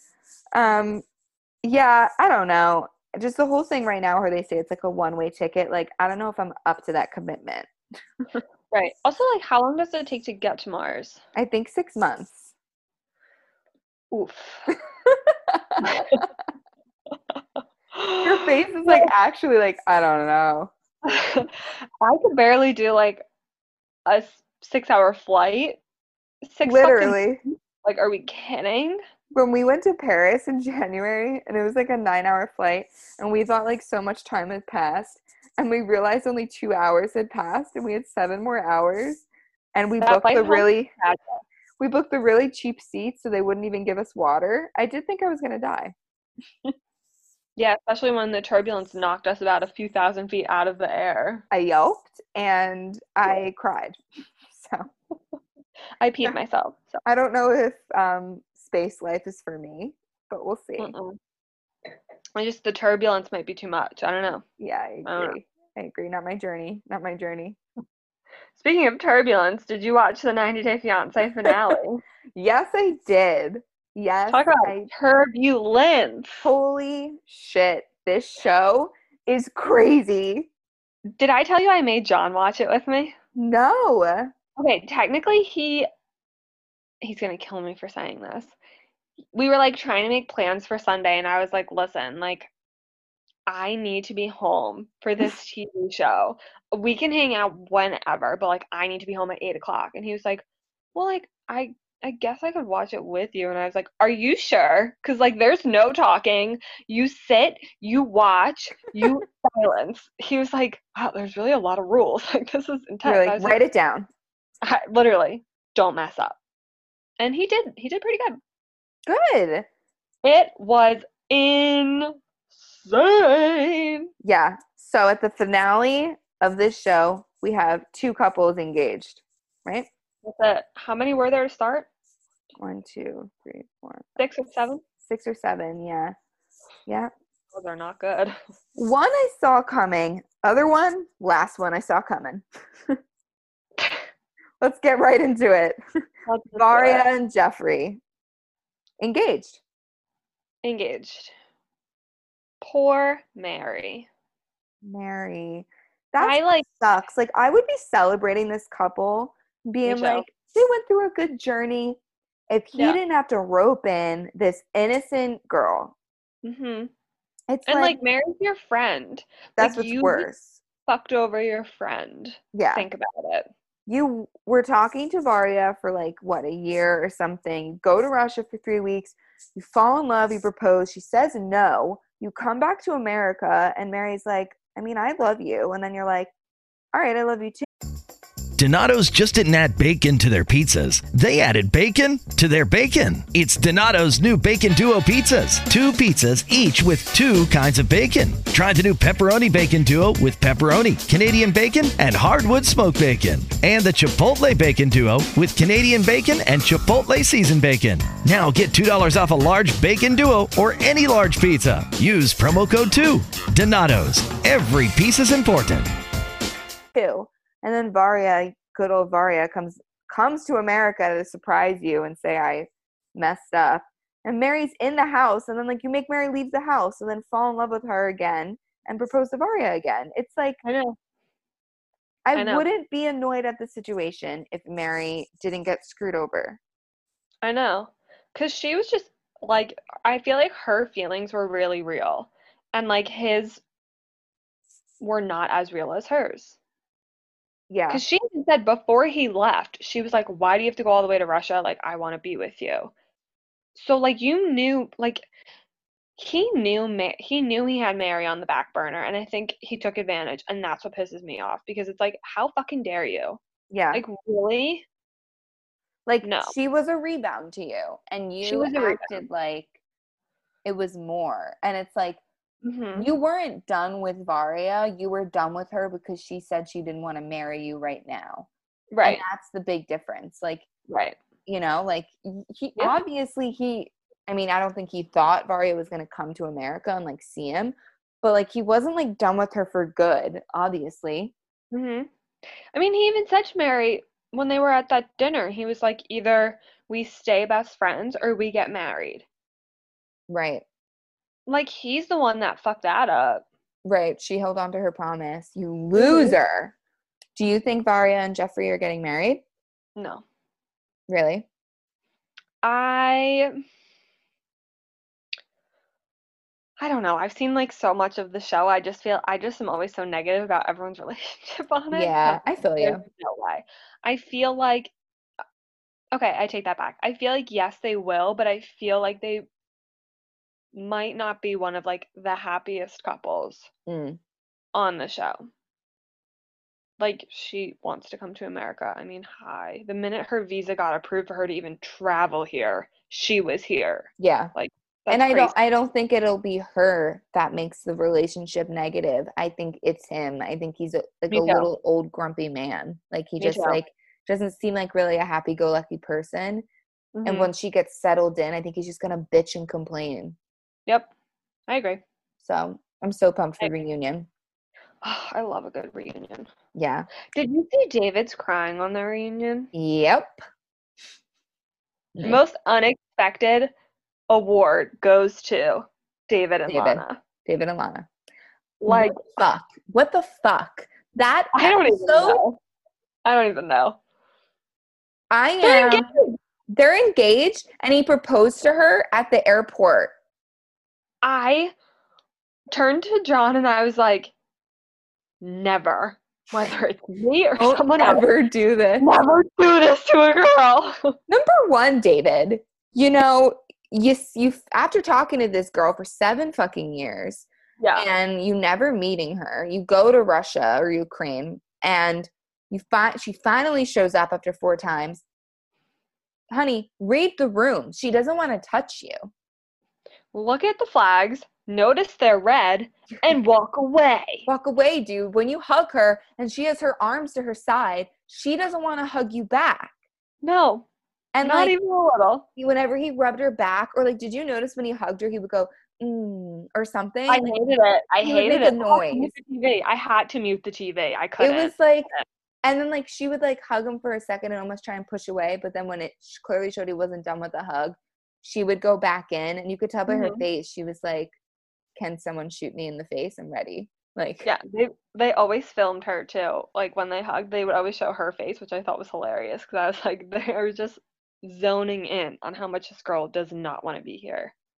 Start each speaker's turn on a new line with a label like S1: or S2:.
S1: Um, yeah, I don't know. Just the whole thing right now, where they say it's like a one-way ticket. Like, I don't know if I'm up to that commitment.
S2: Right. Also, like, how long does it take to get to Mars?
S1: I think six months.
S2: Oof.
S1: Your face is like actually like I don't know.
S2: I could barely do like a six-hour flight. Six fucking-
S1: Literally,
S2: like, are we kidding?
S1: When we went to Paris in January, and it was like a nine-hour flight, and we thought like so much time had passed, and we realized only two hours had passed, and we had seven more hours. and we
S2: That
S1: booked the really we booked the really cheap seats so they wouldn't even give us water. I did think I was gonna die.
S2: Yeah, especially when the turbulence knocked us about a few thousand feet out of the air.
S1: I yelped and I cried. So
S2: I peed myself. So.
S1: I don't know if um, space life is for me, but we'll see.
S2: Mm-mm. I just the turbulence might be too much. I don't know.
S1: Yeah, I
S2: I
S1: agree. I agree. Not my journey. Not my journey.
S2: Speaking of turbulence, did you watch the 90 Day Fiance finale?
S1: Yes, I did. Yes,
S2: Talk about
S1: I
S2: turbulence.
S1: holy shit. This show is crazy.
S2: Did I tell you I made John watch it with me?
S1: No.
S2: Okay, technically he he's gonna kill me for saying this. We were like trying to make plans for Sunday and I was like, listen, like I need to be home for this TV show. We can hang out whenever, but like I need to be home at eight o'clock. And he was like, Well, like I I guess I could watch it with you. And I was like, Are you sure? Because like there's no talking. You sit, you watch, you silence. He was like, Wow, there's really a lot of rules. Like this is intense.
S1: Like,
S2: was like,
S1: write it down.
S2: I, literally don't mess up and he did he did pretty good
S1: Good.
S2: it was insane
S1: Yeah. So at the finale of this show, we have two couples engaged, right?
S2: What's it how many were there to start
S1: One, two, three, four,
S2: six or seven
S1: six or seven. Yeah. Yeah.
S2: they're not good
S1: One I saw coming. Other one, last one I saw coming. Let's get right into it.
S2: Let's just do Varya
S1: and Geoffrey engaged.
S2: engaged poor mary
S1: Mary. That
S2: i like
S1: sucks. Like I would be celebrating this couple, being like, they went through a good journey. If he
S2: Yeah.
S1: didn't have to rope in this innocent girl,
S2: Mm-hmm.
S1: it's
S2: and
S1: like,
S2: like mary's your friend
S1: that's
S2: like,
S1: what's
S2: you-
S1: worse.
S2: fucked over your friend
S1: Yeah.
S2: think about it
S1: you were talking to Varya for like what a year or something. Go to Russia for three weeks. You fall in love. You propose. She says no. You come back to America, and Mary's like, "I mean, I love you," and then you're like, "All right, I love you too."
S3: Donato's just didn't add bacon to their pizzas. They added bacon to their bacon. It's Donato's new Bacon Duo pizzas. Two pizzas, each with two kinds of bacon. Try the new Pepperoni Bacon Duo with pepperoni, Canadian bacon, and hardwood smoked bacon. And the Chipotle Bacon Duo with Canadian bacon and Chipotle seasoned bacon. Now get $2 off a large Bacon Duo or any large pizza. Use promo code 2. Donato's. Every piece is important.
S1: too. And then Varya, good old Varya, comes comes to America to surprise you and say, "I messed up." And Mary's in the house, and then like you make Mary leave the house, and then fall in love with her again and propose to Varya again. It's like
S2: i know
S1: I,
S2: I know.
S1: wouldn't be annoyed at the situation if Mary didn't get screwed over.
S2: I know. Because she was just like, I feel like her feelings were really real. And like his were not as real as hers.
S1: Yeah.
S2: Because she even said before he left, she was like, Why do you have to go all the way to Russia? Like, I want to be with you. So, like, you knew, like, he knew Ma- he knew he had Mary on the back burner, and I think he took advantage, and that's what pisses me off because it's like, how fucking dare you?
S1: Yeah.
S2: Like, really?
S1: Like
S2: no.
S1: she was a rebound to you and you
S2: was a rebound.
S1: acted like it was more. And it's like
S2: hmm
S1: you weren't done with Varya, you were done with her because she said she didn't want to marry you right now.
S2: Right,
S1: And that's the big difference. Like,
S2: right.
S1: you know, like he
S2: Yeah.
S1: obviously he I mean, I don't think he thought Varya was going to come to America and like see him, but like he wasn't like done with her for good, obviously.
S2: hmm I mean, he even said to Mary when they were at that dinner, he was like, either we stay best friends or we get married.
S1: Right.
S2: Like, he's the one that fucked that up.
S1: Right. She held on to her promise. You mm-hmm. loser. Do you think Varya and Geoffrey are getting married?
S2: No.
S1: Really?
S2: I I don't know. I've seen like so much of the show. I just feel I just am always so negative about everyone's relationship on it.
S1: Yeah, I feel you.
S2: no way. I feel like okay, I take that back. I feel like yes, they will, but I feel like they might not be one of like the happiest couples
S1: Mm.
S2: on the show. like she wants to come to America. I mean, hi. The minute her visa got approved for her to even travel here, she was here.
S1: Yeah.
S2: That's
S1: and I
S2: crazy.
S1: don't I don't think it'll be her that makes the relationship negative. I think it's him. I think he's a, like
S2: Me
S1: a
S2: too.
S1: little old grumpy man. Like he
S2: Me
S1: just
S2: too.
S1: like doesn't seem like really a happy go lucky person. And
S2: Mhm.
S1: when she gets settled in, I think he's just gonna bitch and complain.
S2: Yep. I agree.
S1: So I'm so pumped for
S2: I-
S1: the reunion.
S2: I love a good reunion.
S1: Yeah.
S2: Did you see David's crying on the reunion?
S1: Yep.
S2: Most unexpected award goes to David and
S1: David.
S2: Lana.
S1: David and Lana.
S2: Like
S1: what fuck? What the fuck? That
S2: I don't even know. I don't even know.
S1: I
S2: They're
S1: am.
S2: engaged.
S1: They're engaged, and he proposed to her at the airport.
S2: I turned to John and I was like, never. Whether it's me or
S1: Don't
S2: someone else,
S1: ever do this.
S2: never do this to a girl.
S1: Number one, David. You know, you you after talking to this girl for seven fucking years,
S2: yeah.
S1: and you never meeting her. You go to Russia or Ukraine, and you find she finally shows up after four times. Honey, read the room. She doesn't want to touch you.
S2: Look at the flags, notice they're red, and walk away.
S1: Walk away, dude. When you hug her and she has her arms to her side, she doesn't want to hug you back.
S2: No,
S1: And
S2: not
S1: like
S2: even a little.
S1: whenever he rubbed her back, or like, did you notice when he hugged her, he would go mm, or something?
S2: I
S1: Like,
S2: hated it. I hated it.
S1: a
S2: I had to
S1: noise.
S2: TV. I had to mute the TV. I couldn't.
S1: it was like and then like she would like hug him for a second and almost try and push away but then when it clearly showed he wasn't done with the hug she would go back in and you could tell by her
S2: Mhm.
S1: face she was like can someone shoot me in the face i'm ready like
S2: Yeah, they they always filmed her too. Like when they hugged, they would always show her face, which I thought was hilarious because I was like, they're just zoning in on how much this girl does not want to be here.